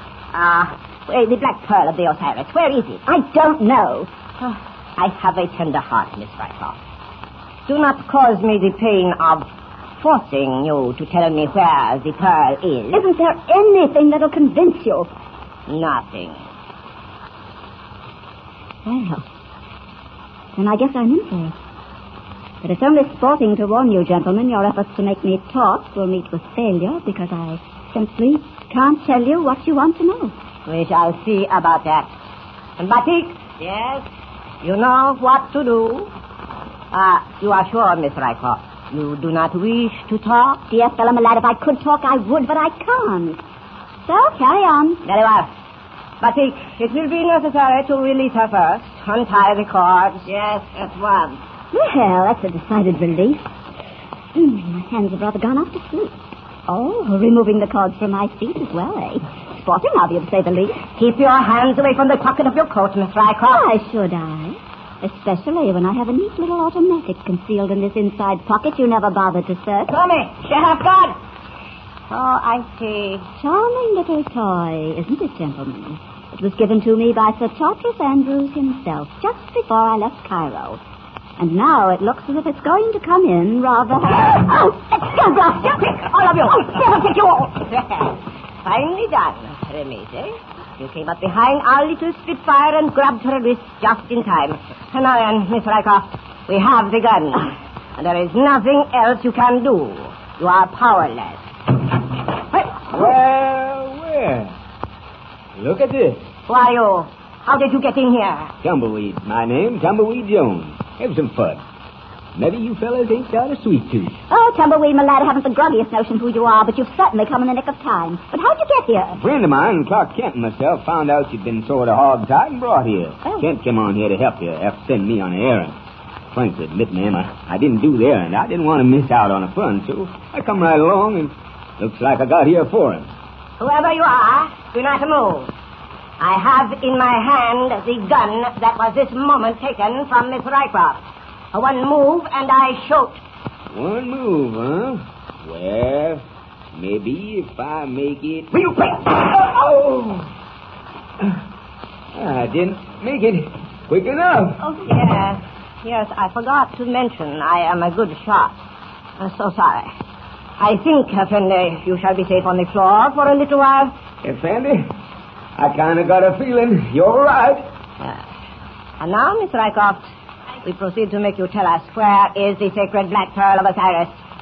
Ah, uh, the black pearl of the Osiris, where is it? I don't know. Oh, I have a tender heart, Miss Rycroft. Do not cause me the pain of forcing you to tell me where the pearl is. Isn't there anything that'll convince you? Nothing. Well, then I guess I'm in for it. But it's only sporting to warn you, gentlemen. Your efforts to make me talk will meet with failure because I simply Can't tell you what you want to know. We shall see about that. And Batik? Yes? You know what to do. Ah, you are sure, Miss Rycroft, you do not wish to talk? Dear fellow, my lad, if I could talk, I would, but I can't. So carry on. Very well. Batik, it will be necessary to release her first. Untie the cords. Yes, at once. Well, that's a decided relief. Mm, my hands have rather gone off to sleep. Oh, removing the cords from my feet as well, eh? Sporting of you, to say the least. Keep your hands away from the pocket of your coat, Miss Rycroft. Why should I? Especially when I have a neat little automatic concealed in this inside pocket you never bothered to search. Tommy, Sheriff God! Oh, I see. Charming little toy, isn't it, gentlemen? It was given to me by Sir Charteris Andrews himself just before I left Cairo. And now it looks as if it's going to come in rather. oh, God bless you! Quick, all of you! Oh, I'll take you all! Finally done, Remete. You came up behind our little Spitfire and grabbed her wrist just in time. And now then, Miss Rycroft, we have the gun. And there is nothing else you can do. You are powerless. Well, well. Oh, Look at this. Why, you? How did you get in here? Tumbleweed, my name, Tumbleweed Jones. Have some fun. Maybe you fellas ain't got a sweet tooth. Oh, Tumbleweed, my lad, I haven't the grubbiest notion who you are, but you've certainly come in the nick of time. But how'd you get here? A friend of mine, Clark Kent and myself, found out you'd been sort of hog-tied and brought here. Oh. Kent came on here to help you after sending me on an errand. Frank to admit, ma'am, I, I didn't do the errand. I didn't want to miss out on the fun, so I come right along and looks like I got here for him. Whoever you are, do not move. I have in my hand the gun that was this moment taken from Miss Rycroft. One move and I shoot. One move, huh? Well, maybe if I make it. Will you quit? Oh! I didn't make it quick enough. Oh, yes. Yes, I forgot to mention I am a good shot. I'm so sorry. I think, Effendi, you shall be safe on the floor for a little while. Yes, Sandy, I kind of got a feeling you're right. And now, Miss Rycroft, we proceed to make you tell us where is the sacred black pearl of Osiris.